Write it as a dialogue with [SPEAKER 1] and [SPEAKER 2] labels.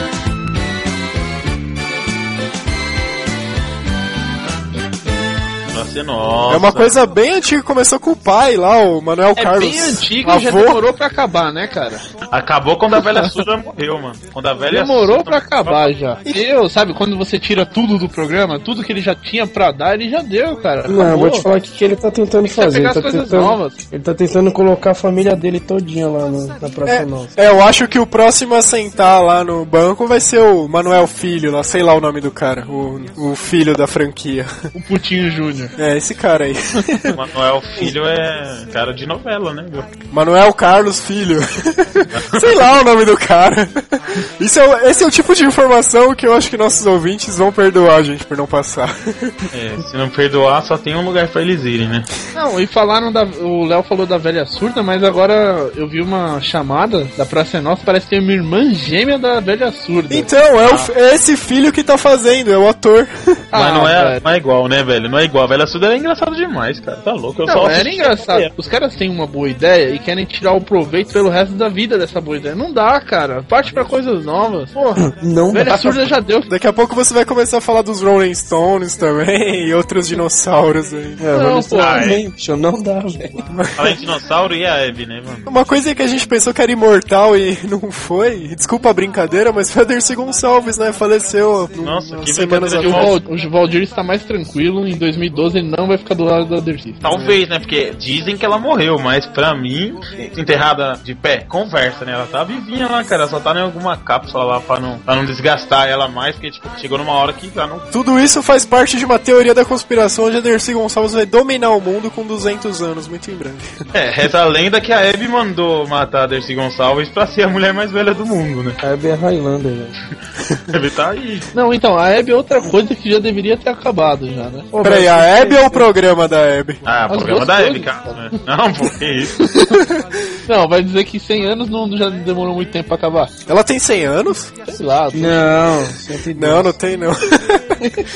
[SPEAKER 1] Nossa, nossa.
[SPEAKER 2] É uma coisa bem antiga, começou com o pai lá, o Manuel
[SPEAKER 3] é
[SPEAKER 2] Carlos.
[SPEAKER 3] bem antigo e já
[SPEAKER 2] avô.
[SPEAKER 3] demorou pra acabar, né, cara?
[SPEAKER 1] Acabou quando a velha surda morreu, mano. Quando a velha
[SPEAKER 3] Demorou
[SPEAKER 1] surda-
[SPEAKER 3] pra acabar já. Eu, sabe, quando você tira tudo do programa, tudo que ele já tinha pra dar, ele já deu, cara.
[SPEAKER 4] Não, eu
[SPEAKER 3] Acabou.
[SPEAKER 4] vou te falar o que, que ele tá tentando
[SPEAKER 3] que
[SPEAKER 4] fazer.
[SPEAKER 3] pegar
[SPEAKER 4] Ele
[SPEAKER 3] as
[SPEAKER 4] tá
[SPEAKER 3] coisas
[SPEAKER 4] tentando,
[SPEAKER 3] novas.
[SPEAKER 4] ele tá tentando colocar a família dele todinha lá no- na Praça
[SPEAKER 2] É,
[SPEAKER 4] Nossa.
[SPEAKER 2] é, eu acho que o próximo a sentar lá no banco vai ser o Manuel Filho, lá, sei lá o nome do cara, o, o filho da franquia.
[SPEAKER 3] O Putinho Júnior.
[SPEAKER 2] É, esse cara aí.
[SPEAKER 1] Manuel Filho é cara de novela, né, meu?
[SPEAKER 2] Manuel Carlos Filho. Sei lá o nome do cara. Isso é, o- esse é o tipo de informação que eu acho que nossos ouvintes vão perdoar a gente por não passar.
[SPEAKER 1] É, se não perdoar, só tem um lugar pra eles irem, né?
[SPEAKER 3] Não, e falaram da. O Léo falou da velha surda, mas agora eu vi uma chamada da Praça é Nossa, parece que tem uma irmã gêmea da velha surda.
[SPEAKER 2] Então, é, o- é esse filho que tá fazendo, é o ator.
[SPEAKER 1] Mas não é,
[SPEAKER 3] Ah, velho.
[SPEAKER 1] não é igual, né, velho? Não é igual. A velha Assuda era engraçado demais, cara. Tá louco, eu
[SPEAKER 3] Não,
[SPEAKER 1] só
[SPEAKER 3] era
[SPEAKER 1] assisti-
[SPEAKER 3] engraçado. Os caras têm uma boa ideia e querem tirar o proveito pelo resto da vida dessa boa ideia. Não dá, cara. Parte pra coisas novas. Porra.
[SPEAKER 4] Não
[SPEAKER 3] Velha
[SPEAKER 2] dá.
[SPEAKER 3] surda já deu.
[SPEAKER 2] Daqui a pouco você vai começar a falar dos Rolling Stones também e outros dinossauros aí.
[SPEAKER 4] É,
[SPEAKER 1] Não, pô.
[SPEAKER 4] Também, bicho, não dá, velho.
[SPEAKER 1] Além de dinossauro e a Abby, né, mano?
[SPEAKER 2] Uma coisa que a gente pensou que era imortal e não foi, desculpa a brincadeira, mas foi a Dercy Gonçalves, né? Faleceu.
[SPEAKER 1] Nossa,
[SPEAKER 2] umas
[SPEAKER 1] que
[SPEAKER 2] semanas
[SPEAKER 1] brincadeira
[SPEAKER 3] O,
[SPEAKER 2] atrás.
[SPEAKER 3] Val, o Valdir está mais tranquilo. Em 2012 ele não vai ficar do lado da Dercy.
[SPEAKER 4] Tá um
[SPEAKER 1] Talvez, né? Porque dizem que ela morreu, mas pra mim, enterrada de pé, conversa, né? Ela tá vivinha lá, cara. Só tá em alguma cápsula lá pra não, pra não desgastar ela mais, porque tipo, chegou numa hora que já não.
[SPEAKER 2] Tudo isso faz parte de uma teoria da conspiração onde a Dercy Gonçalves vai dominar o mundo com 200 anos, muito em breve.
[SPEAKER 1] É, reza a lenda que a Abby mandou matar a Dercy Gonçalves pra ser a mulher mais velha do mundo, né?
[SPEAKER 4] A Abby é Highlander, velho.
[SPEAKER 1] Deve tá aí.
[SPEAKER 3] Não, então, a Hebe é outra coisa que já deveria ter acabado já, né? Pô,
[SPEAKER 2] Peraí,
[SPEAKER 3] mas-
[SPEAKER 2] a Abby ou o programa da Abby?
[SPEAKER 1] Ah,
[SPEAKER 3] As
[SPEAKER 1] problema
[SPEAKER 3] duas
[SPEAKER 1] da
[SPEAKER 3] coisas,
[SPEAKER 1] Abby, cara. né? Não, pô, que isso.
[SPEAKER 3] Não, vai dizer que 100 anos não já demorou muito tempo pra acabar.
[SPEAKER 2] Ela tem 100 anos?
[SPEAKER 3] Sei lá.
[SPEAKER 4] Não,
[SPEAKER 2] Não, não tem não.